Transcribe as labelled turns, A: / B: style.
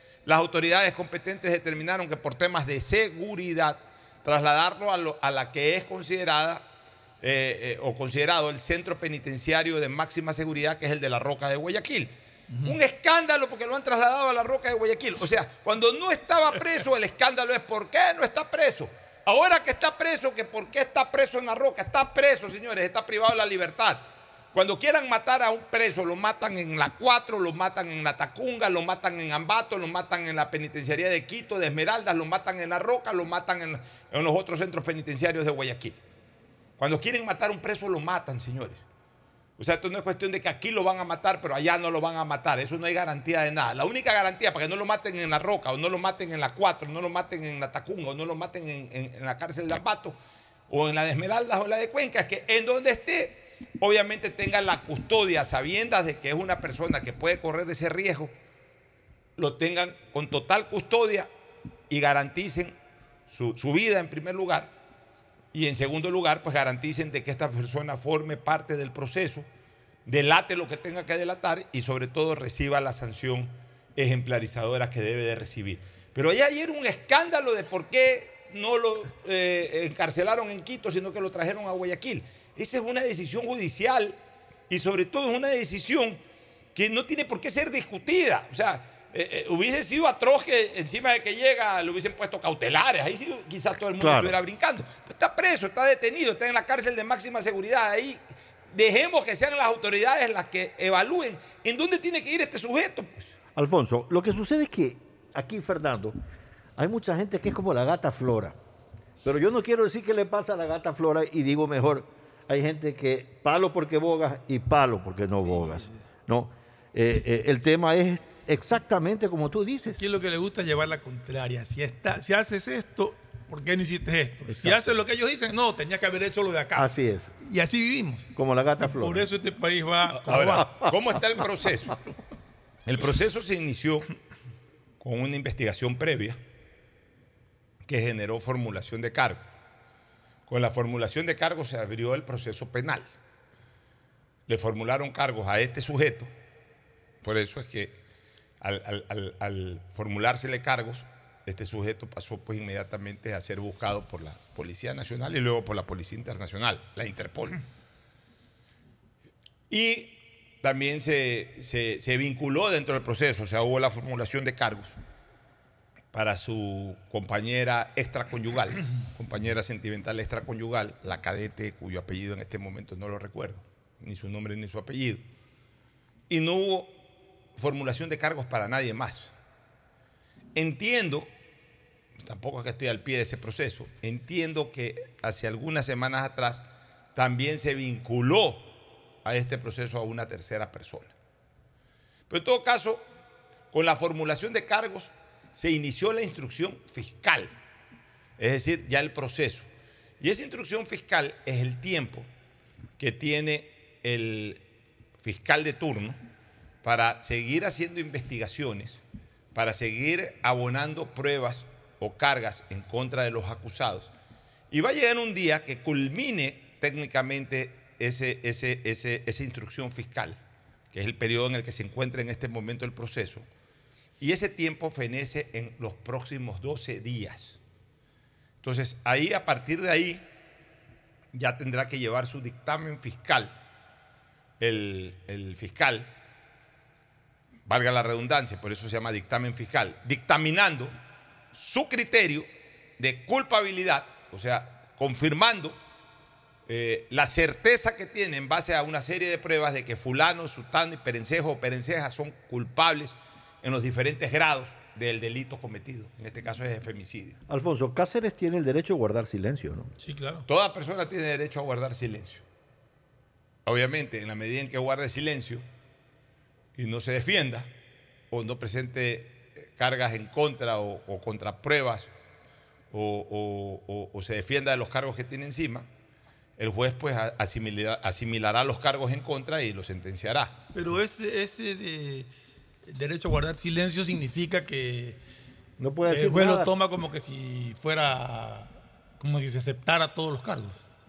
A: Las autoridades competentes determinaron que por temas de seguridad, trasladarlo a, lo- a la que es considerada eh, eh, o considerado el centro penitenciario de máxima seguridad, que es el de la Roca de Guayaquil. Un escándalo porque lo han trasladado a la Roca de Guayaquil. O sea, cuando no estaba preso, el escándalo es por qué no está preso. Ahora que está preso, que por qué está preso en la Roca. Está preso, señores, está privado de la libertad. Cuando quieran matar a un preso, lo matan en la 4, lo matan en la Tacunga, lo matan en Ambato, lo matan en la penitenciaría de Quito, de Esmeraldas, lo matan en La Roca, lo matan en, en los otros centros penitenciarios de Guayaquil. Cuando quieren matar a un preso, lo matan, señores. O sea, esto no es cuestión de que aquí lo van a matar, pero allá no lo van a matar. Eso no hay garantía de nada. La única garantía para que no lo maten en la Roca, o no lo maten en la 4, no lo maten en la Tacunga, o no lo maten en, en- en la cárcel de Ambato, o en la de Esmeraldas o la de Cuenca, es que en donde esté, obviamente tenga la custodia, sabiendas de que es una persona que puede correr ese riesgo, lo tengan con total custodia y garanticen su vida en primer lugar y en segundo lugar, pues garanticen de que esta persona forme parte del proceso, delate lo que tenga que delatar y sobre todo reciba la sanción ejemplarizadora que debe de recibir. Pero hay ayer un escándalo de por qué no lo eh, encarcelaron en Quito, sino que lo trajeron a Guayaquil. Esa es una decisión judicial y sobre todo es una decisión que no tiene por qué ser discutida. O sea, eh, eh, hubiese sido atroz que encima de que llega le hubiesen puesto cautelares. Ahí sí quizás todo el mundo
B: Claro.
A: estuviera brincando. Pero está preso, está detenido, está en la cárcel de máxima seguridad. Ahí dejemos que sean las autoridades las que evalúen en dónde tiene que ir este sujeto. pues.
B: Alfonso, lo que sucede es que aquí, Fernando, hay mucha gente que es como la gata Flora. Pero yo no quiero decir qué le pasa a la gata Flora y digo mejor, hay gente que palo porque bogas y palo porque no bogas. ¿no? Eh, eh, el tema es exactamente como tú dices.
C: Aquí lo que le gusta es llevar la contraria. Si, está, si haces esto, ¿por qué no hiciste esto? Si haces lo que ellos dicen, no, tenías que haber hecho lo de acá.
B: Así es,
C: Y así vivimos.
B: como la gata flor.
C: Por eso este país va
A: Ahora,
C: va.
A: ¿cómo está el proceso? El proceso se inició con una investigación previa que generó formulación de cargo. Con la formulación de cargos se abrió el proceso penal. Le formularon cargos a este sujeto, por eso es que al, al- al- al formulársele cargos, este sujeto pasó pues inmediatamente a ser buscado por la Policía Nacional y luego por la Policía Internacional, la Interpol. Y también se, se- se vinculó dentro del proceso, o sea, hubo la formulación de cargos para su compañera extraconyugal, compañera sentimental extraconyugal, la cadete cuyo apellido en este momento no lo recuerdo, ni su nombre ni su apellido. Y no hubo formulación de cargos para nadie más. Entiendo, tampoco es que estoy al pie de ese proceso, entiendo que hace algunas semanas atrás también se vinculó a este proceso a una tercera persona. Pero en todo caso, con la formulación de cargos se inició la instrucción fiscal, es decir, ya el proceso. Y esa instrucción fiscal es el tiempo que tiene el fiscal de turno para seguir haciendo investigaciones, para seguir abonando pruebas o cargas en contra de los acusados. Y va a llegar un día que culmine técnicamente ese, esa instrucción fiscal, que es el periodo en el que se encuentra en este momento el proceso, y ese tiempo fenece en los próximos 12 días. Entonces, ahí, a partir de ahí, ya tendrá que llevar su dictamen fiscal, el, el fiscal, valga la redundancia, por eso se llama dictamen fiscal, dictaminando su criterio de culpabilidad, o sea, confirmando eh, la certeza que tiene en base a una serie de pruebas de que fulano, sutano y perencejo o perenceja son culpables en los diferentes grados del delito cometido. En este caso es de femicidio.
B: Alfonso, Cáceres tiene el derecho a guardar silencio, ¿no?
C: Sí, claro.
A: Toda persona tiene derecho a guardar silencio. Obviamente, en la medida en que guarde silencio y no se defienda o no presente eh, cargas en contra o, o contra pruebas o, o- o- o se defienda de los cargos que tiene encima, el juez pues a- asimilará, asimilará los cargos en contra y los sentenciará.
C: Pero ese, ese de derecho a guardar silencio significa que
B: No puede
C: el juez lo toma como que si fuera, como si se aceptara todos los cargos.